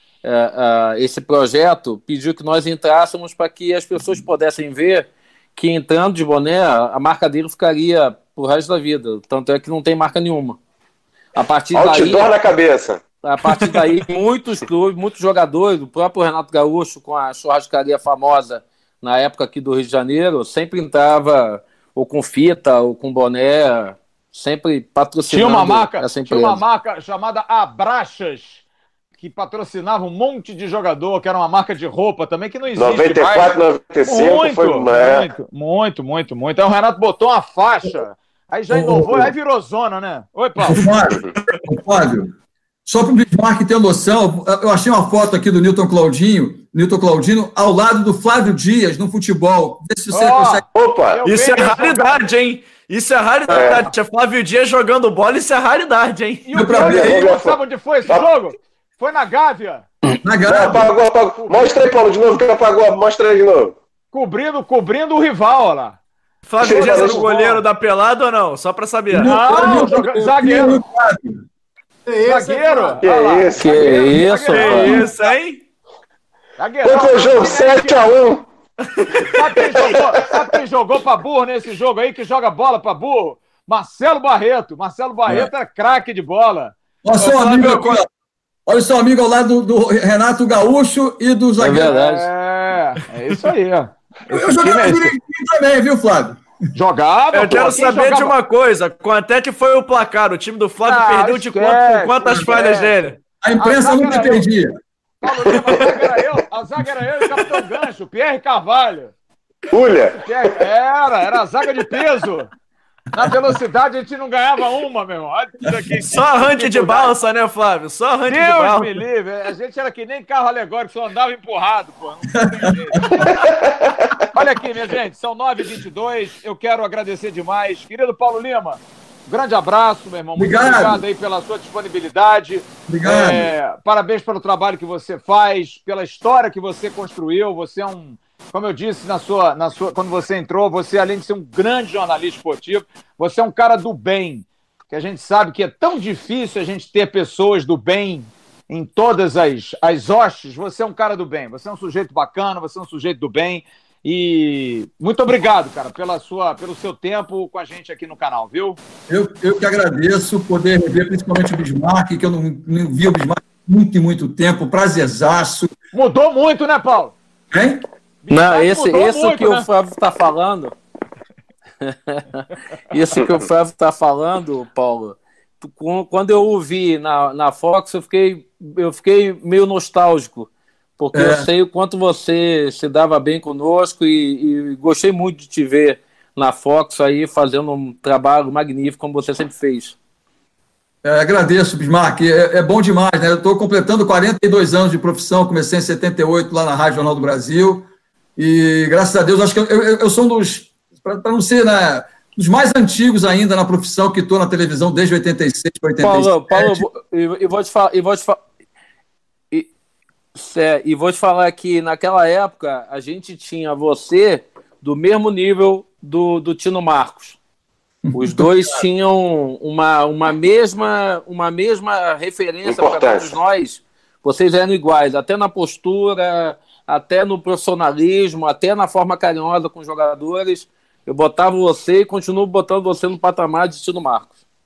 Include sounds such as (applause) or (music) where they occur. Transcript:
é, esse projeto pediu que nós entrássemos para que as pessoas pudessem ver que entrando de boné, a marca dele ficaria pro resto da vida. Tanto é que não tem marca nenhuma. A partir Outdoor daí, na cabeça. A partir daí, muitos clubes, muitos jogadores, o próprio Renato Gaúcho, com a churrascaria famosa na época aqui do Rio de Janeiro, sempre entrava ou com fita ou com boné, sempre patrocinando tinha uma marca, essa empresa. Tinha uma marca chamada Abraxas, que patrocinava um monte de jogador, que era uma marca de roupa também, que não existe 94, mais. 95 muito, foi... Muito, muito, muito, muito. Aí o Renato botou uma faixa, aí já inovou, aí virou zona, né? Oi, Paulo. Fábio, Fábio, só para o Bismarck ter noção, eu achei uma foto aqui do Newton Claudinho, Newton Claudino, ao lado do Flávio Dias no futebol. Vê se você Ó, consegue. Opa! Isso é raridade, hein? Isso é raridade. Tinha Flávio Dias jogando bola, isso é raridade, hein? E o lá. sabe onde foi esse jogo? Foi na Gávea, Na Ah, garra. Apagou, apagou. Mostra aí, Paulo, de novo que apagou. Mostra aí de novo. cobrindo, cobrindo o rival, olha lá. Flávio Dias era o goleiro da pelada ou não? Só pra saber. Não, joga- zagueiro. É Zagueiro. Que lá. isso? Que Zagueiro, isso, Que isso, hein? Zagueirão. Quanto foi o jogo? Sabe quem- 7x1. Sabe quem jogou, sabe quem jogou pra burro nesse jogo aí, que joga bola pra burro? Marcelo Barreto. Marcelo Barreto é craque de bola. Olha o seu amigo ó. Olha o seu amigo ao lado do, do Renato Gaúcho e do É zagueiro. verdade. É, é isso aí. ó. eu Esse jogava time é direitinho também, viu, Flávio? Jogava, Eu pô, quero quem saber jogava- de uma coisa. Quanto é que foi o placar? O time do Flávio Ah, perdeu de quanto, com quantas esquece. falhas dele? A imprensa A nunca perdia. Paulo Lima, a zaga era eu, a zaga era eu e o capitão Gancho, Pierre Carvalho. Ulha. Pierre- Era, era a zaga de peso. Na velocidade a gente não ganhava uma, meu irmão. Olha isso aqui. Só arranque de balsa, né, Flávio? Só arranque de Deus balsa. me livre. A gente era que nem carro alegórico, só andava empurrado, pô. (laughs) Olha aqui, minha gente, são 9h22. Eu quero agradecer demais. Querido Paulo Lima, um grande abraço, meu irmão. Muito Obrigado. obrigado aí pela sua disponibilidade. Obrigado. É, parabéns pelo trabalho que você faz, pela história que você construiu. Você é um, como eu disse na sua, na sua, quando você entrou, você além de ser um grande jornalista esportivo, você é um cara do bem. Que a gente sabe que é tão difícil a gente ter pessoas do bem em todas as, as hostes. Você é um cara do bem. Você é um sujeito bacana. Você é um sujeito do bem. E muito obrigado, cara, pela sua, pelo seu tempo com a gente aqui no canal, viu? Eu, eu que agradeço poder rever principalmente o Bismarck, que eu não, não vi o Bismarck há muito e muito tempo. Prazerzaço. Mudou muito, né, Paulo? Hein? Não, esse, esse muito, que né? o Flávio está falando. (laughs) esse que o Flávio está falando, Paulo. Quando eu ouvi na, na Fox, eu fiquei, eu fiquei meio nostálgico. Porque É. eu sei o quanto você se dava bem conosco e, e gostei muito de te ver na Fox aí fazendo um trabalho magnífico, como você sempre fez. É, agradeço, Bismarck. É, é bom demais, né? Eu estou completando 42 anos de profissão, comecei em 78 lá na Rádio Jornal do Brasil. E graças a Deus, acho que eu, eu- eu sou um dos, para não ser né, dos mais antigos ainda na profissão, que estou na televisão desde 86 para 87. Paulo, Paulo, e, e vou te falar, e vou te falar, e, e vou te falar que naquela época a gente tinha você do mesmo nível do, do Tino Marcos. Os (laughs) dois tinham uma, uma mesma uma mesma referência para todos nós. Vocês eram iguais, até na postura, até no profissionalismo, até na forma carinhosa com os jogadores. Eu botava você e continuo botando você no patamar de Tino Marcos.